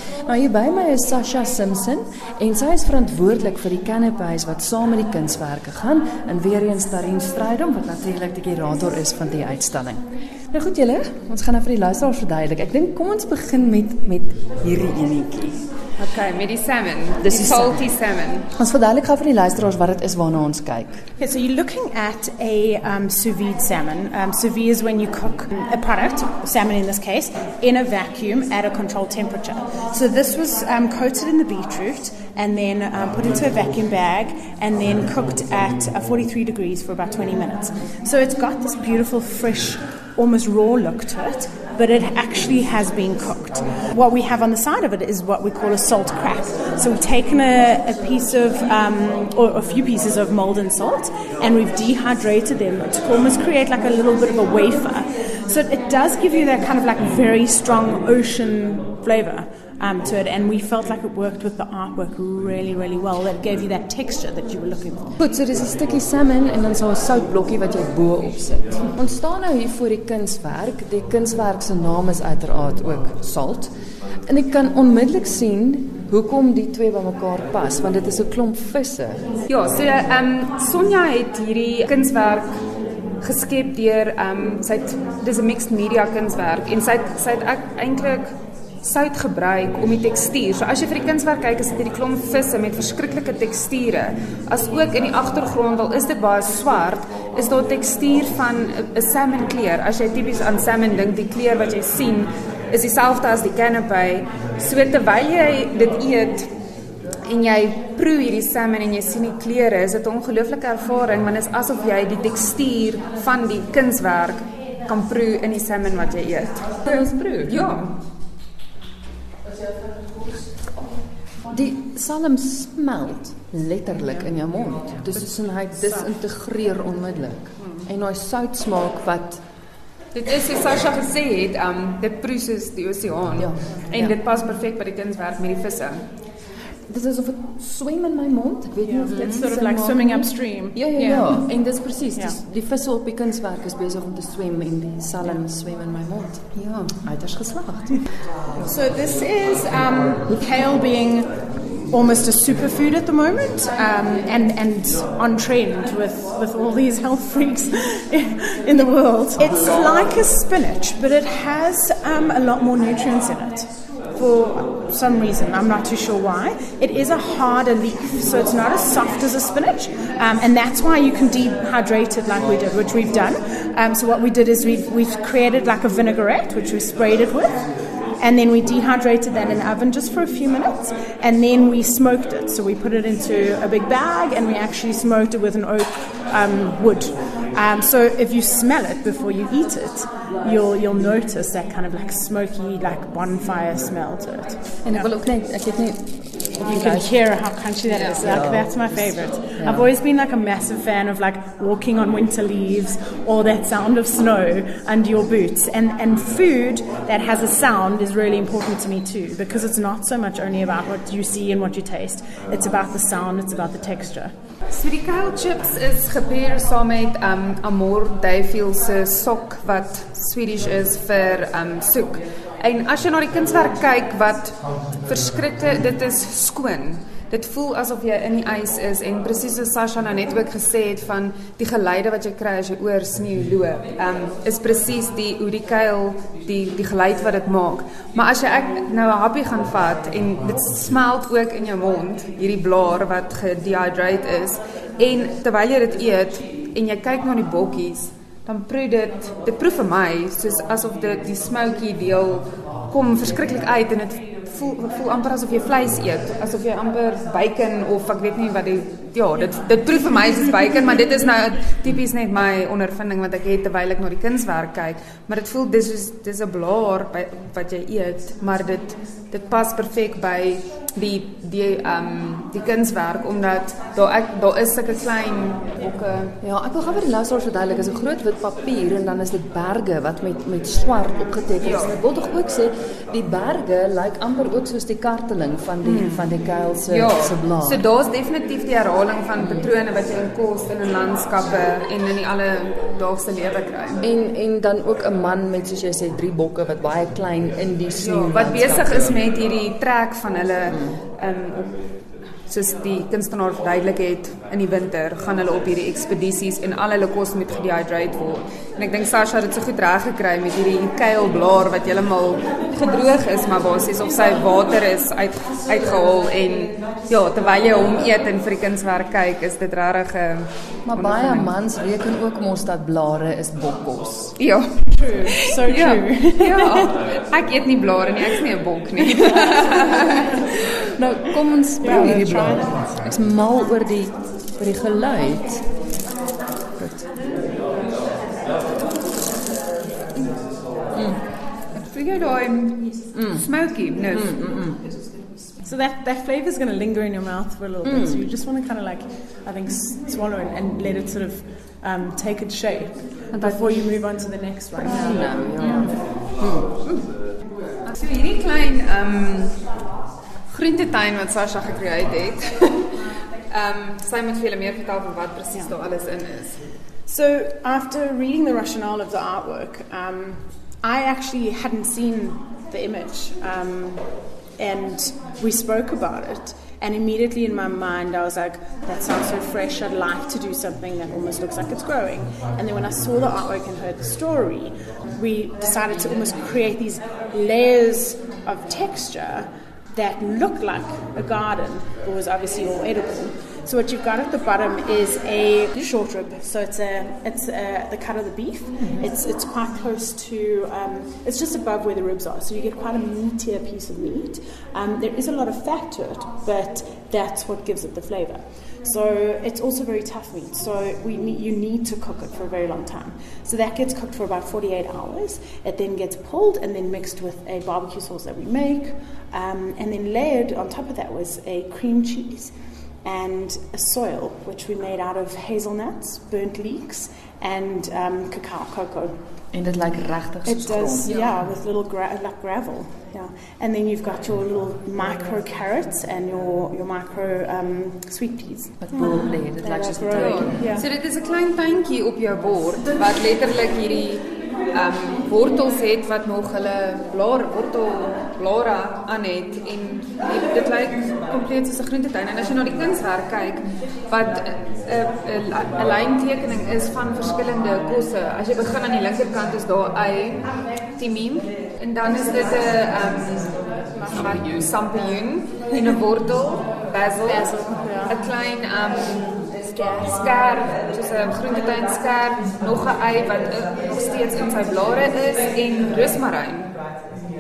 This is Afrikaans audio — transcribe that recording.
Nou hier by my is Sasha Simpson en sy is verantwoordelik vir die canapés wat saam met die kunswerke gaan en weer eens Darren Strydom wat natuurlik die kurator is van die uitstalling. Nou goed julle, ons gaan nou vir die luisteraars verduidelik. Ek dink kom ons begin met met hierdie enetjie. Okay, met die salmon. Dis die die salty salmon. Ons verduidelik gou vir die luisteraars wat dit is waarna ons kyk. Okay, so you're looking at a um, sous vide salmon. Um, sous vide is when you cook a product, salmon in this case, in a vacuum at a controlled temperature. So this was um, coated in the beetroot and then um, put into a vacuum bag and then cooked at uh, 43 degrees for about 20 minutes. So it's got this beautiful, fresh, almost raw look to it, but it actually has been cooked. What we have on the side of it is what we call a salt crack. So we've taken a, a piece of, um, or a few pieces of molten salt, and we've dehydrated them to almost create like a little bit of a wafer. So it does give you that kind of like very strong ocean flavor. Um, to it, and we felt like it worked with the artwork really, really well. That gave you that texture that you were looking for. Goed, so dis 'n stukkie salmon en dan so 'n soutblokkie wat jy bo op sit. Ons staan nou hier voor die kunswerk. Die kunswerk se naam is uiteraard ook Salt. En ek kan onmiddellik sien hoekom die twee bymekaar pas, want dit is 'n klomp visse. Ja, so ehm um, Sonja het hierdie kunswerk geskep deur ehm um, sy het dis 'n mixed media kunswerk en sy het, sy het ek eintlik sout gebruik om die tekstuur. So as jy vir die kunswerk kyk, is dit hierdie klomp visse met verskriklike teksture. As ook in die agtergrond, al is dit baie swart, is daar tekstuur van 'n salmon kleur. As jy tipies aan salmon dink, die kleur wat jy sien is dieselfde as die canapé. So terwyl jy dit eet en jy proe hierdie salmon en jy sien die kleure, is dit 'n ongelooflike ervaring want dit is asof jy die tekstuur van die kunswerk kan proe in die salmon wat jy eet. Kan ons proe? Ja. Die salm smelt letterlik in jou mond. Dis soos hy disintegreer onmiddellik. En daai soutsmaak wat Dit is soos Sasha gesê het, um dit proe soos die oseaan. Ja. En Ja. dit pas perfek by die kunswerk met die visse. Dit is of dit swem in my mond. Ek weet nie of dit It's sort of like swimming upstream. Ja ja ja, en dis presies. Ja. dis- Die visse op die kunswerk is besig om te swem en die salm swem in my mond. Ja, uiters geslaagd. So this is um, kale being almost a superfood at the moment, um, and and on trend with with all these health freaks in the world. It's like a spinach, but it has um, a lot more nutrients in it. For some reason, I'm not too sure why. It is a harder leaf, so it's not as soft as a spinach, um, and that's why you can dehydrate it like we did, which we've done. Um, so what we did is we've we've created like a vinaigrette, which we sprayed it with and then we dehydrated that in the oven just for a few minutes and then we smoked it so we put it into a big bag and we actually smoked it with an oak um, wood um, so if you smell it before you eat it you'll you'll notice that kind of like smoky like bonfire smell to it En ek wil ook net ek het net you can hear how crunchy that is. Like that's my favorite. I've always been like a massive fan of like walking on winter leaves or that sound of snow under your boots. And and food that has a sound is really important to me too because it's not so much only about what you see and what you taste. It's about the sound. It's about the texture. So die kale chips is gepair saam met um Amor Duyfield se sok wat Swedish is vir um soek. En as jy na die kunswerk kyk wat verskrikte dit is skoon. Dit voel asof jy in die ys is en presies soos Sasha nou net ook gesê het van die geluide wat jy kry as jy oor sneeu loop. Um is presies die hoe die kuil die die geluid wat dit maak. Maar as jy ek nou 'n happie gaan vat en dit smelt ook in jou mond, hierdie blaar wat gedehydrate is en terwyl jy dit eet en jy kyk na die bokkies, dan proe dit dit proe vir my soos asof dit die smoky deel kom verskriklik uit en dit voel voel amper asof jy vleis eet, asof jy amper bacon of ek weet nie wat die ja, dit dit proe vir my soos bacon, maar dit is nou tipies net my ondervinding wat ek het terwyl ek na die kunswerk kyk, maar dit voel dis soos dis 'n blaar by, wat jy eet, maar dit dit pas perfek by die die ehm um, die kunswerk omdat daar ek daar is sulke klein bokke. Ja, ek wil gou vir die luisteraars verduidelik, is 'n groot wit papier en dan is dit berge wat met met swart opgeteken is. Ja. Ek wil tog ook sê die berge lyk amper ook soos die karteling van die hmm. van die kuil se ja. se blaar. So daar's definitief die herhaling van patrone wat jy in kos en in landskappe en in die alle daagse lewe kry. En en dan ook 'n man met soos jy sê drie bokke wat baie klein in die sneeu ja, wat besig is met hierdie trek van hulle ehm um, soos die kunstenaar verduidelik het in die winter gaan hulle op hierdie ekspedisies en al hulle kos moet gedehydrate word. En ek dink Sasha het dit so goed reg gekry met hierdie kuilblaar wat heeltemal gedroog is, maar basies of sy water is uit uitgehaal en ja, terwyl jy hom eet en vir die kunswerk kyk, is dit regtig 'n Maar baie mans reken ook mos dat blare is bokkos. Ja, true. So ja. true. Ja. ja. Ek eet nie blare nie, ek's nie 'n bok nie. nou, kom ons probeer ja, hierdie blare. Ek's mal oor die oor die geluid. Goed. Mm. Ek voel daai mm. smoky, no. Mm, mm, mm. So that, that flavor is going to linger in your mouth for a little mm. bit. So you just want to kind of like, I think, swallow it and let it sort of um, take its shape before you move on to the next one. Yeah. No, yeah. Mm. So hierdie klein um groentetuin wat Sasha gecreate het. um sy moet vir julle meer vertel van wat presies yeah. daar alles in is. So after reading the rationale of the artwork, um I actually hadn't seen the image. Um and we spoke about it. And immediately in my mind, I was like, that sounds so fresh. I'd like to do something that almost looks like it's growing. And then when I saw the artwork and heard the story, we decided to almost create these layers of texture that looked like a garden, but was obviously all edible. So what you've got at the bottom is a short rib. So it's a it's a, the cut of the beef. Mm-hmm. It's it's quite close to um, it's just above where the ribs are. So you get quite a meatier piece of meat. Um, there is a lot of fat to it, but that's what gives it the flavour. So it's also very tough meat. So we need, you need to cook it for a very long time. So that gets cooked for about 48 hours. It then gets pulled and then mixed with a barbecue sauce that we make, um, and then layered on top of that was a cream cheese and a soil which we made out of hazelnuts, burnt leeks, and um, cacao, cocoa. And it like regtig It does, yeah. yeah, with little gra- like gravel. Yeah, and then you've got your little micro carrots and your your micro um, sweet peas. Wat boel lê, dit lyk soos 'n tuin. Ja. So dit is 'n klein tuintjie op jou bord wat letterlik hierdie um, wortels het wat nog hulle blaar wortel blare aan het en dit, dit lyk kompleet soos 'n groentetuin en as jy na die kunswerk kyk wat 'n uh, 'n uh, lyntekening is van verskillende kosse. As jy begin aan die linkerkant is daar ei, timim en dan is dit 'n um, sampioen in 'n wortel, basil, 'n ja. klein um, skerp, soos 'n groentetuin skerp, nog 'n ei wat nog steeds in sy blare is en rosmaryn.